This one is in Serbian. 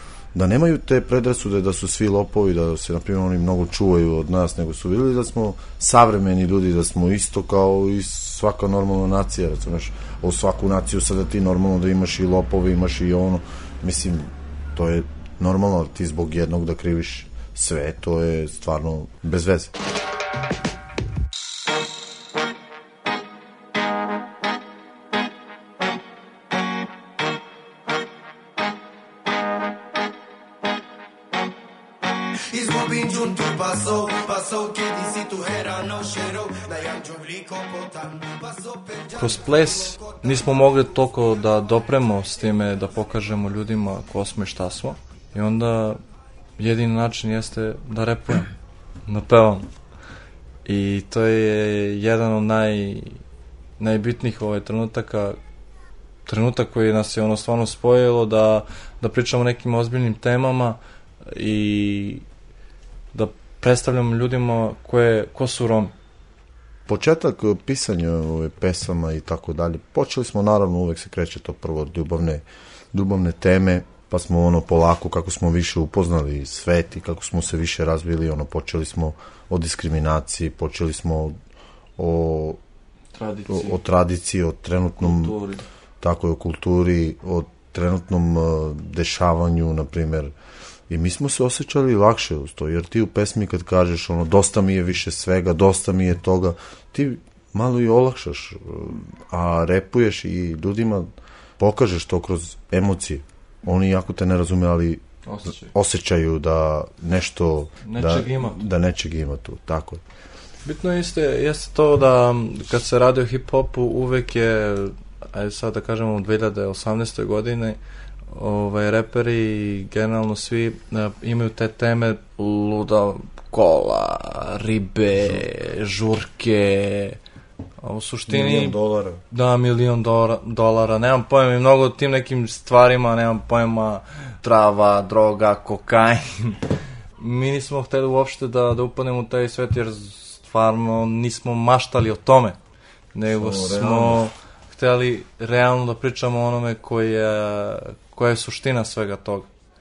da nemaju te predrasude da su svi lopovi, da se, na primjer, oni mnogo čuvaju od nas, nego su videli da smo savremeni ljudi, da smo isto kao i svaka normalna nacija, razumeš, u svaku naciju sada ti normalno da imaš i lopove, imaš i ono, mislim, to je normalno, ti zbog jednog da kriviš sve, to je stvarno bez veze. Izgubim giunto passo, passo che di si tu era no šero, da janđo vliko potan, passo per Kroz ples nismo mogli toliko da dopremo s time da pokažemo ljudima ko smo i šta smo. I onda jedini način jeste da repujem, da pevam. I to je jedan od naj, najbitnijih ovaj trenutaka trenutak koji nas je ono stvarno spojilo da, da pričamo o nekim ozbiljnim temama i da predstavljamo ljudima koje, ko su Romi. početak eh, pisanja ove pesama i tako dalje, počeli smo naravno uvek se kreće to prvo ljubavne, ljubavne teme, pa smo ono polako kako smo više upoznali svet i kako smo se više razvili, ono počeli smo o diskriminaciji, počeli smo o Tradiciji. o, o tradiciji, o trenutnom Kulturi. tako je o kulturi, o trenutnom uh, dešavanju, na primjer, i mi smo se osjećali lakše uz to, jer ti u pesmi kad kažeš ono, dosta mi je više svega, dosta mi je toga, ti malo i olakšaš, a repuješ i ljudima pokažeš to kroz emocije. Oni jako te ne razume, ali Osjećaju. osjećaju da nešto Nečeg da, ima tu. da nečeg ima tu, tako. Bitno jeste, jeste to da kad se radi o hip-hopu uvek je, ajde sad da kažemo u 2018. godine, ovaj, reperi generalno svi e, imaju te teme luda kola, ribe, žurke, a u suštini... Milion dolara. Da, milion dolara, dolara, nemam pojma i mnogo o tim nekim stvarima, nemam pojma trava, droga, kokain. Mi nismo hteli uopšte da, da upadnemo u taj svet jer stvarno nismo maštali o tome, nego Samo smo realno. hteli realno da pričamo o onome koja, koja je suština svega toga.